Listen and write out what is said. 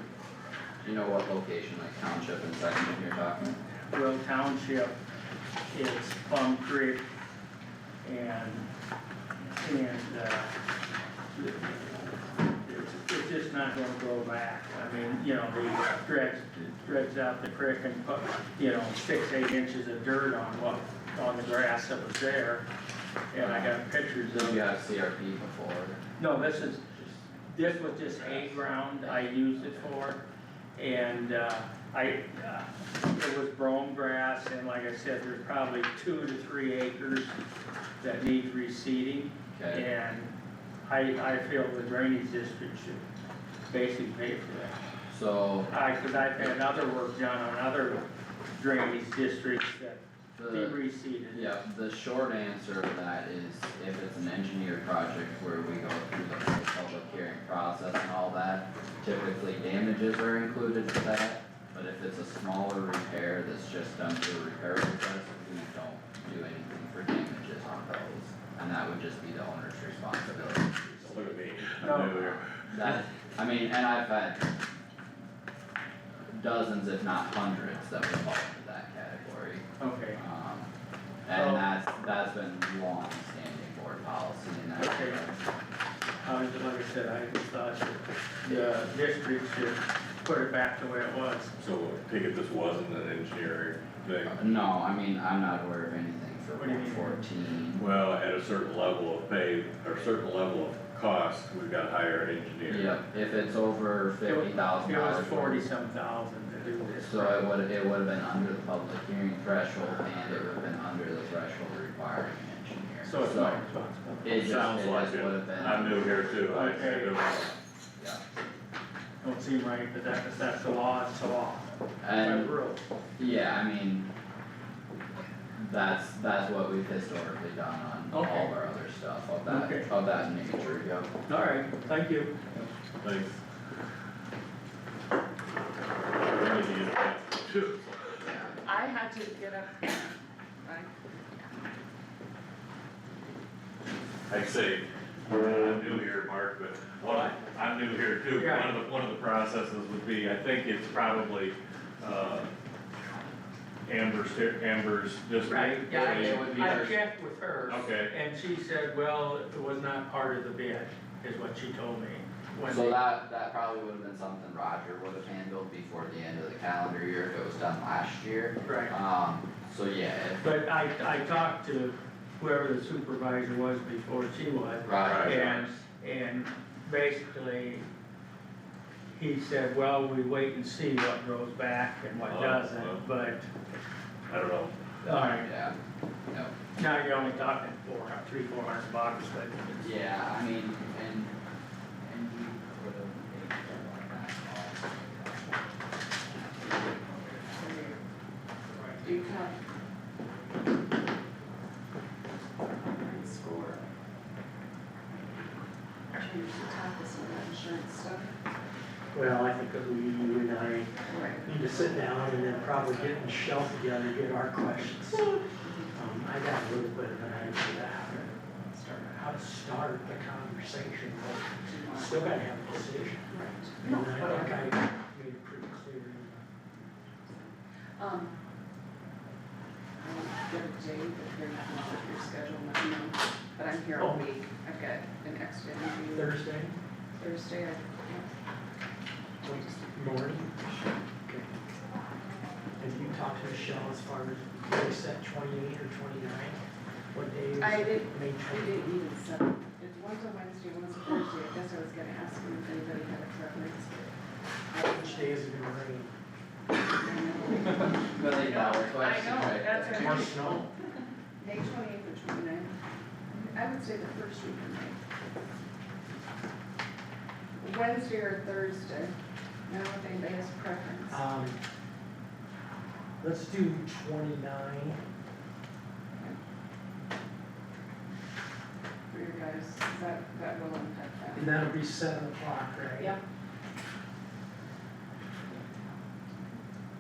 Do you know what location, like township and section you're talking? Will Township is Plum Creek and, and, uh, it's, it's just not gonna go back. I mean, you know, they dredge, dredge out the creek and put, you know, six, eight inches of dirt on what, on the grass that was there. And I got pictures Did of you it. have CRP before? No, this is, this was just hay ground I used it for, and, uh, I, uh, it was brome grass, and like I said, there's probably two to three acres that need reseeding, Okay, and I, I feel the drainage district should basically pay for that. so I, cause I've had other work done on other drainage districts that they the, reseeded. yeah, the short answer to that is if it's an engineered project where we go through the whole public hearing process and all that, typically damages are included for that, but if it's a smaller repair that's just done through a repair request, we don't do anything for damages on those. And that would just be the owner's responsibility. Look at me, No. I'm new here. That, I mean, and I've had dozens, if not hundreds, that would fall into that category. Okay, Um, Oh. and that's, that's been long-standing board policy in that. Okay. regard. I was, like I said, I just thought that the district should put it back to where it was. So I take it this wasn't an engineering thing. No, I mean, I'm not aware of anything for What do you one mean? fourteen. Well, at a certain level of pay, or certain level of cost, we've got to hire an engineer. Yep, if it's over fifty thousand It dollars. was forty-some thousand to do this. So it would, it would have been under the public hearing threshold and it would have been under the threshold requiring an engineer. So it's my responsibility. It just, it Sounds like just it. would have been. I'm new here too. I- Okay. I don't- Yeah. Don't seem right, but that, if that's the law, it's the law. My And, rule. yeah, I mean, that's, that's what we've historically done on all Okay. of our other stuff of that, Okay. of that nature, yeah. All right, thank you. Thanks. I need to get back to- I had to get up, right? I say, I'm new here, Mark, but one, I'm new here too. Yeah. One of the, one of the processes would be, I think it's probably, uh, Amber's, Amber's district. Yeah, It would be I, I ours. checked with her. Okay. And she said, well, it was not part of the bid, is what she told me. when So they- that, that probably would have been something Roger would have handled before the end of the calendar year if it was done last year. Right. Um, so yeah, But I, I talked to whoever the supervisor was before she was, if Roger. And, and basically, he said, well, we wait and see what goes back and what Oh, oh. doesn't, but, I don't know. alright, Yeah, no. now you're only talking four, three, four hundred bucks, but. Yeah, I mean, and, and we would have made that You can. Alright, Score. Change the topic on that insurance stuff. Well, I think that we, you and I Right. need to sit down and then probably get in shelf together, get our questions. Hmm. Um, I got a little bit of an idea of how to start the conversation, Do but you we want- still gotta have a decision. Right. And No, I think whatever. I made it pretty clear. Um. I'll get a date if you're not on your schedule, let me know, but I'm here all Oh. week. I've got an extra interview Thursday Thursday. I- morning. Okay. Have you talked to Michelle as far as, they set twenty-eight or twenty-nine? What day is it? I did- May We twenty? didn't even set, it's one's a Wednesday, one's a Thursday, I guess I was gonna ask you if anybody had a preference. Which day is it gonna rain? I know. small. Million dollar question, know, right? that's there. right. More snow? May twenty-eighth or twenty-ninth, I would say the first week of May. Wednesday or Thursday, now if anybody has a preference. Um, let's do twenty-nine, For your guys, that, that will impact and that. that'll be seven o'clock, right? Yep.